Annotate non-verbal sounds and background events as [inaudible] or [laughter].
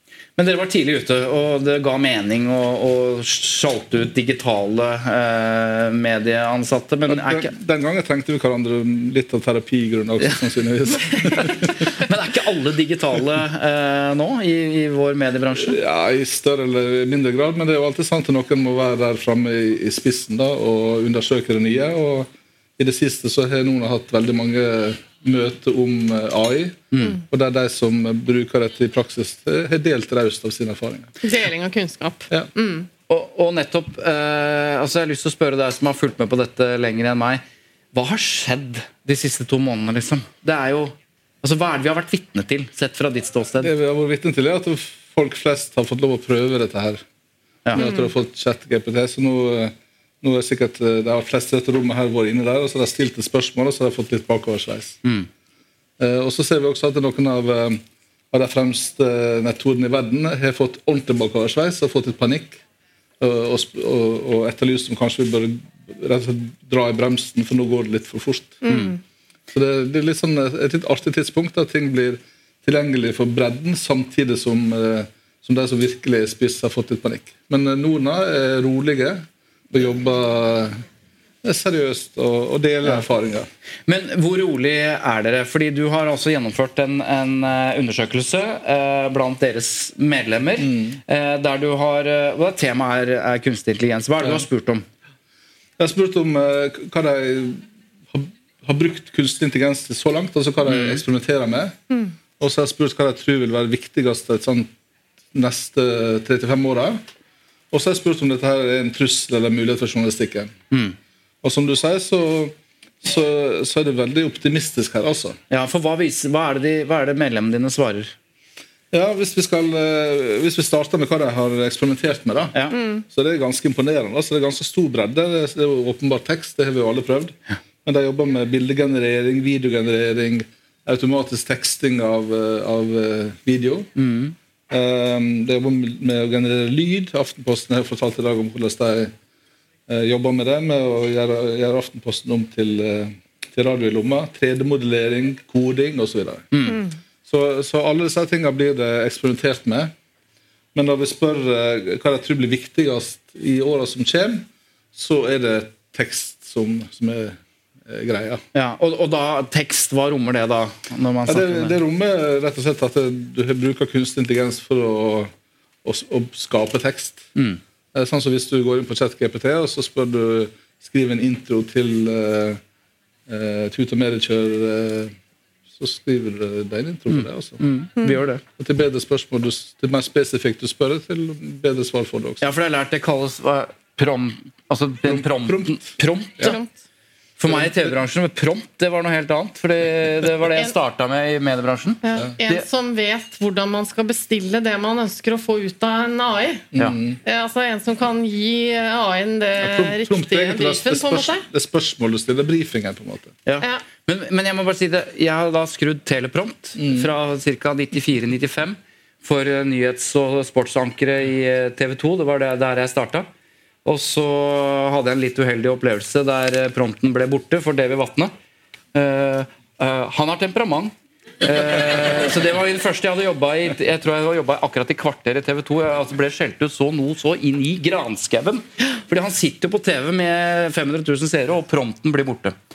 Men dere var tidlig ute, og det ga mening å, å sjalte ut digitale eh, medieansatte. Men er, ikke, Den, den gangen trengte vi hverandre litt av terapigrunn også, sannsynligvis. [laughs] [laughs] er Er ikke alle digitale eh, nå i, i vår mediebransje? Ja, I større eller mindre grad, men det er jo alltid sant at noen må være der framme i, i spissen da, og undersøke det nye. og I det siste så har noen hatt veldig mange møter om AI, AI. Og der de som bruker dette i praksis, eh, har delt raust av sine erfaringer. Deling av kunnskap. Ja. Og, og nettopp eh, altså Jeg har lyst til å spørre deg som har fulgt med på dette lenger enn meg. Hva har skjedd de siste to månedene? liksom? Det er jo, altså Hva er det vi har vært vitne til, sett fra ditt ståsted? Det vi har vært vitne til, er at folk flest har fått lov å prøve dette her. Ja. Med at de har fått chat-GPT. Så nå, eh, nå er sikkert eh, de fleste flest i dette rommet her vært inne der, og så har de stilt et spørsmål, og så har de fått litt bakoversveis. Eh, og så ser vi også at noen av, eh, av de fremste netthodene i verden har fått ordentlig bakoversveis og fått litt panikk. Og, og, og, etterlyst om kanskje vi bør rett og slett dra i bremsen, for nå går det litt for fort. Så det, det er sånn et litt artig tidspunkt at ting blir tilgjengelig for bredden, samtidig som, eh, som de som virkelig er spiss, har fått litt panikk. Men eh, noen er rolige og jobber eh, seriøst og, og deler erfaringer. Men hvor rolig er dere? Fordi du har altså gjennomført en, en eh, undersøkelse eh, blant deres medlemmer. Eh, der du har hva Temaet er, er kunstig intelligens. Hva er det du har spurt om? Jeg har spurt om eh, hva de har, brukt kunstig intelligens til så langt, altså hva de eksperimenterer med. Og så har jeg spurt hva de tror vil være viktigst sånt neste 3-5 åra. Og så har jeg spurt om dette her er en trussel eller mulighet for journalistikken. Og som du sier, så, så, så er det veldig optimistisk her, altså. Ja, for Hva, viser, hva, er, det de, hva er det medlemmene dine svarer? Ja, Hvis vi, skal, eh, hvis vi starter med hva de har eksperimentert med, da, Ja. så det er ganske imponerende. Altså, det er ganske stor bredde. Det er- åpenbart tekst, det har vi jo alle prøvd. Men de jobber med bildegenerering, videogenerering, automatisk teksting av, eh, av eh, video. Mm. De jobber med å generere lyd. Aftenposten har fortalt i dag om hvordan de eh, jobber med det, med å gjøre, gjøre Aftenposten om til, eh, til radio i lomma. 3D-modellering, koding osv. Så, videre. så Så alle disse tingene blir det eksperimentert med. Men når vi spør eh, hva de tror blir viktigst i åra som kommer, så er det tekst som, som er eh, greia. Ja, og, og da tekst, hva rommer det da? Når man Ja, det, det rommer rett og slett at du bruker kunstig intelligens for å, å, å skape tekst. Mm. Sånn som Hvis du går inn på ChatGPT og så spør du skriv en intro til uh, uh, Tut og Medikjør, uh, så skriver du deg en intro for det. altså. Vi gjør det. Og til bedre spørsmål, du, til mer spesifikt du spør, til bedre svar får du også. Ja, for jeg har lært det kalles hva, prom... Altså den prompt. Prompt. Prompt. Prompt. For meg i TV-bransjen med prompt, det var noe helt annet. For det, det var det jeg starta med i mediebransjen. Ja. En Det- som vet hvordan man skal bestille det man ønsker å få ut av en AI. Ja. Ja, altså En som kan gi AI-en det er riktige briefen, det, brifen, på en måte. det spørsmålet du stiller, brifingen, på en måte. Ja. Ja. Men, men jeg må bare si det Jeg har da skrudd teleprompt fra ca. 94-95 for eh, nyhets- og sportsankere i TV 2. Det var det, der jeg starta. Og så hadde jeg en litt uheldig opplevelse der eh, prompten ble borte for Davy Vatne. Uh, uh, han har temperament. Eh, så det var det første jeg hadde jobba i Jeg tror jeg hadde jobbet akkurat i kvarter i TV 2. Jeg altså ble skjelt ut så noe så inn i granskauen. Fordi han sitter jo på TV med 500 000 seere, og prompten blir borte.